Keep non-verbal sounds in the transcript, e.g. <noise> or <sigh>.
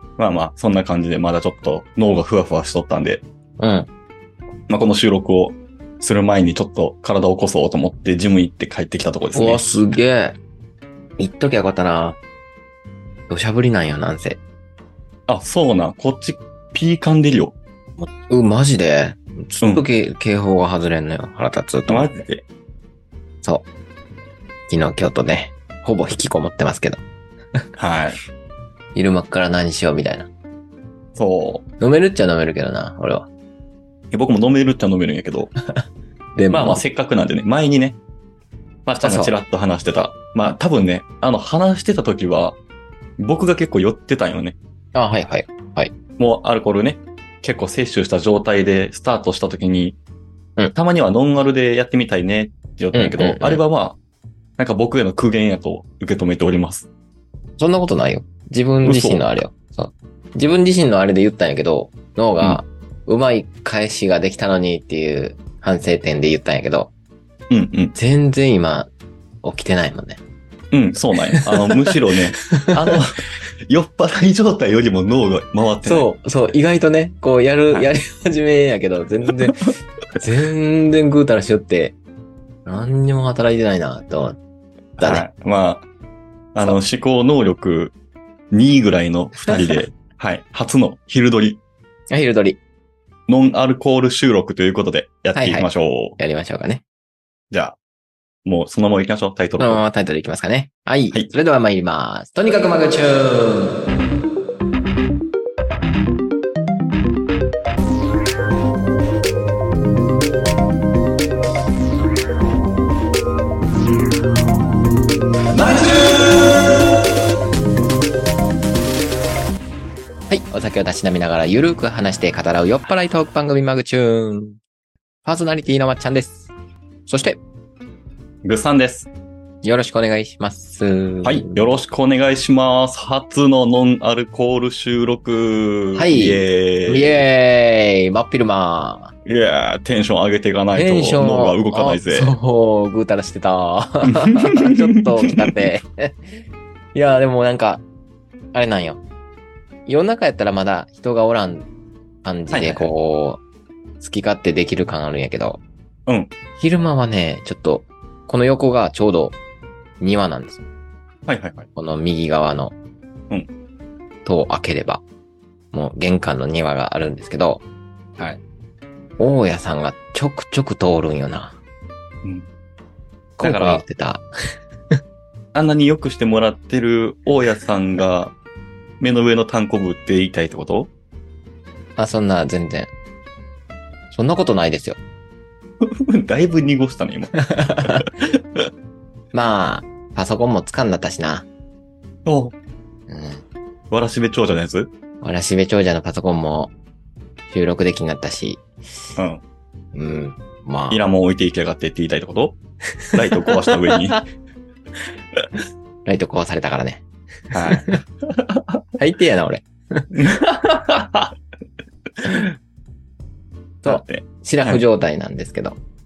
まあまあ、そんな感じで、まだちょっと脳がふわふわしとったんで、うん。まあこの収録をする前にちょっと体を起こそうと思って、ジム行って帰ってきたとこですうねわ、。すげえ。言っときゃよかったな。土砂降りなんよ、なんせ。あ、そうなん、こっち、ピーカンでるよ。う、マジで。ずっとけ、警報が外れんのよ。腹立つと思マって。ジで。そう。昨日、今日とね、ほぼ引きこもってますけど。はい。昼間っから何しようみたいな。そう。飲めるっちゃ飲めるけどな、俺は。いや僕も飲めるっちゃ飲めるんやけど、でまあまあせっかくなんでね、前にね、まあ、ちゃんがちらっと話してた。まあ、多分ね、あの、話してた時は、僕が結構酔ってたんよね。あ、はいはい。もうアルコールね、結構摂取した状態でスタートした時に、うんたまにはノンアルでやってみたいねって言ったんやけど、うんうんうんあれはまあ、なんか僕への苦言やと受け止めております。そんなことないよ。自分自身のあれよ。そう。自分自身のあれで言ったんやけど、脳が、うまい返しができたのにっていう反省点で言ったんやけど、うんうん。全然今、起きてないもんね。うん、そうなんや。 <laughs> あの、むしろね、あの、酔っ払い状態よりも脳が回ってない。そう、そう、意外とね、こう、やる、はいやり始めやけど、全 <laughs> 然、全然ぐうたらしよって、何にも働いてないな、と思ったね。はい。まあ、あの、思考能力2位ぐらいの2人で、 <laughs> はい、初の昼撮り、あ昼取り、ノンアルコール収録ということでやっていきましょう。やりましょうかね。じゃあ、もうそのまま行きましょう、タイトこル。のままタイトルいきますかね。はい。はいそれでは参ります。とにかくマグチューンはい。お酒をたしなみながらゆるく話して語らう酔っ払いトーク番組マグチューン。パーソナリティのまっちゃんです。そして、グッサンです。よろしくお願いします。ははい。よろしくお願いします。初のノンアルコール収録。はいイエーイ。イエーイ真っ昼間いやーテンション上げていかないテンショとン脳が動かないぜ。あそう、ぐうたらしてた。 <laughs> ちょっと来たて。いや、でもなんか、あれなんよ。夜中やったらまだ人がおらん感じはいはいで、はいこう、好き勝手できる感あるんやけど、うん。昼間はね、ちょっと、この横がちょうど庭なんですよ。はいはいはい。この右側の、うん。戸を開ければ、もう玄関の庭があるんですけど、はい。大家さんがちょくちょく通るんよな。うん。だだかからら言ってた。あんなによくしてもらってる大家さんが、目の上の単行部って言いたいってこと <laughs> あ、そんな、全然。そんなことないですよ。だいぶ濁したね、今。 <laughs> まあ、パソコンもつかんだったしな。おうん。わらしべ長者のやつわらしべ長者のパソコンも収録できになったし。うん。うん。まいあ、らもん置いていきやがってって言いたいってことライト壊した <laughs> 上に。はライト壊されたからね。い。最低やな、俺。だって、シラフ状態なんですけど。